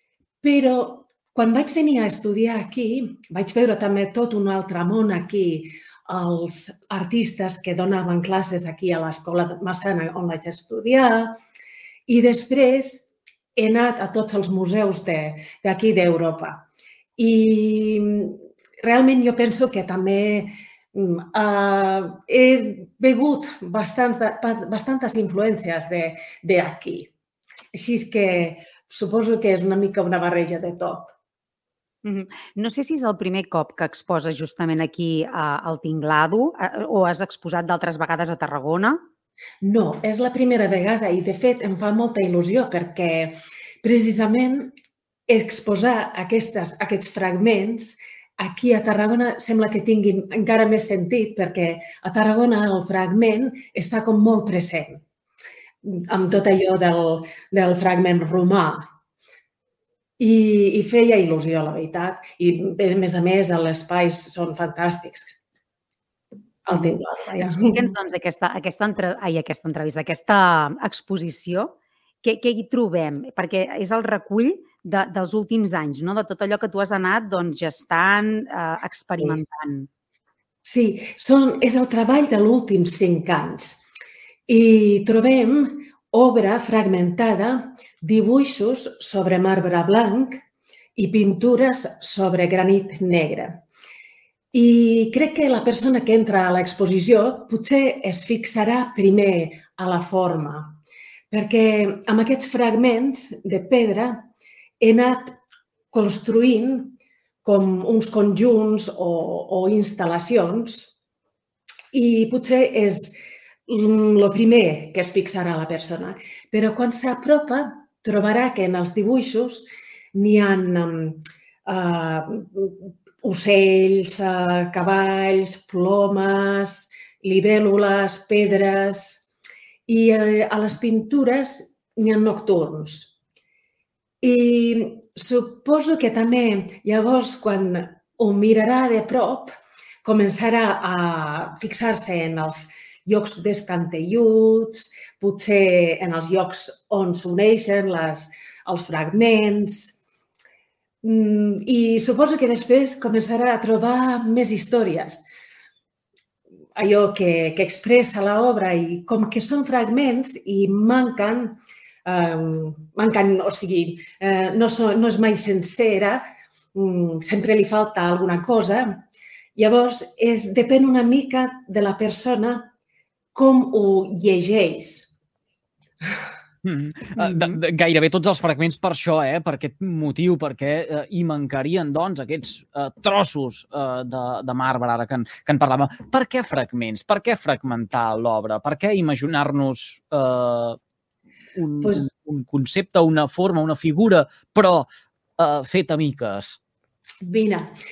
Però quan vaig venir a estudiar aquí, vaig veure també tot un altre món aquí, els artistes que donaven classes aquí a l'escola Massana on vaig estudiar, i després he anat a tots els museus d'aquí de, d'Europa. I realment jo penso que també uh, he begut bastants, bastantes influències d'aquí. Així que suposo que és una mica una barreja de tot. No sé si és el primer cop que exposes justament aquí al Tinglado o has exposat d'altres vegades a Tarragona. No, és la primera vegada i, de fet, em fa molta il·lusió perquè precisament exposar aquestes, aquests fragments aquí a Tarragona sembla que tinguin encara més sentit perquè a Tarragona el fragment està com molt present amb tot allò del, del fragment romà. I, I feia il·lusió, la veritat. I, a més a més, els espais són fantàstics el teu lado. Explica'ns, doncs, aquesta, aquesta, entre... Ai, aquesta entrevista, aquesta exposició, què, què hi trobem? Perquè és el recull de, dels últims anys, no? de tot allò que tu has anat doncs, gestant, eh, experimentant. Sí, són, és el treball de l'últims cinc anys. I trobem obra fragmentada, dibuixos sobre marbre blanc i pintures sobre granit negre. I crec que la persona que entra a l'exposició potser es fixarà primer a la forma, perquè amb aquests fragments de pedra he anat construint com uns conjunts o, o instal·lacions i potser és el primer que es fixarà la persona. Però quan s'apropa trobarà que en els dibuixos n'hi ha uh, ocells, eh, cavalls, plomes, libèl·lules, pedres, i eh, a les pintures n'hi ha nocturns. I suposo que també llavors quan ho mirarà de prop començarà a fixar-se en els llocs descantelluts, potser en els llocs on s'uneixen els fragments, mm, i suposo que després començarà a trobar més històries. Allò que, que expressa l'obra i com que són fragments i manquen, eh, manquen o sigui, eh, no, so, no és mai sencera, mm, sempre li falta alguna cosa. Llavors, és, depèn una mica de la persona com ho llegeix. Mm -hmm. de, de, gairebé tots els fragments per això, eh? per aquest motiu, perquè eh, hi mancarien doncs, aquests eh, trossos eh, de, de marbre ara que en, que en parlàvem. Per què fragments? Per què fragmentar l'obra? Per què imaginar-nos eh, un, pues... un, un concepte, una forma, una figura, però eh, fet a miques? Mira,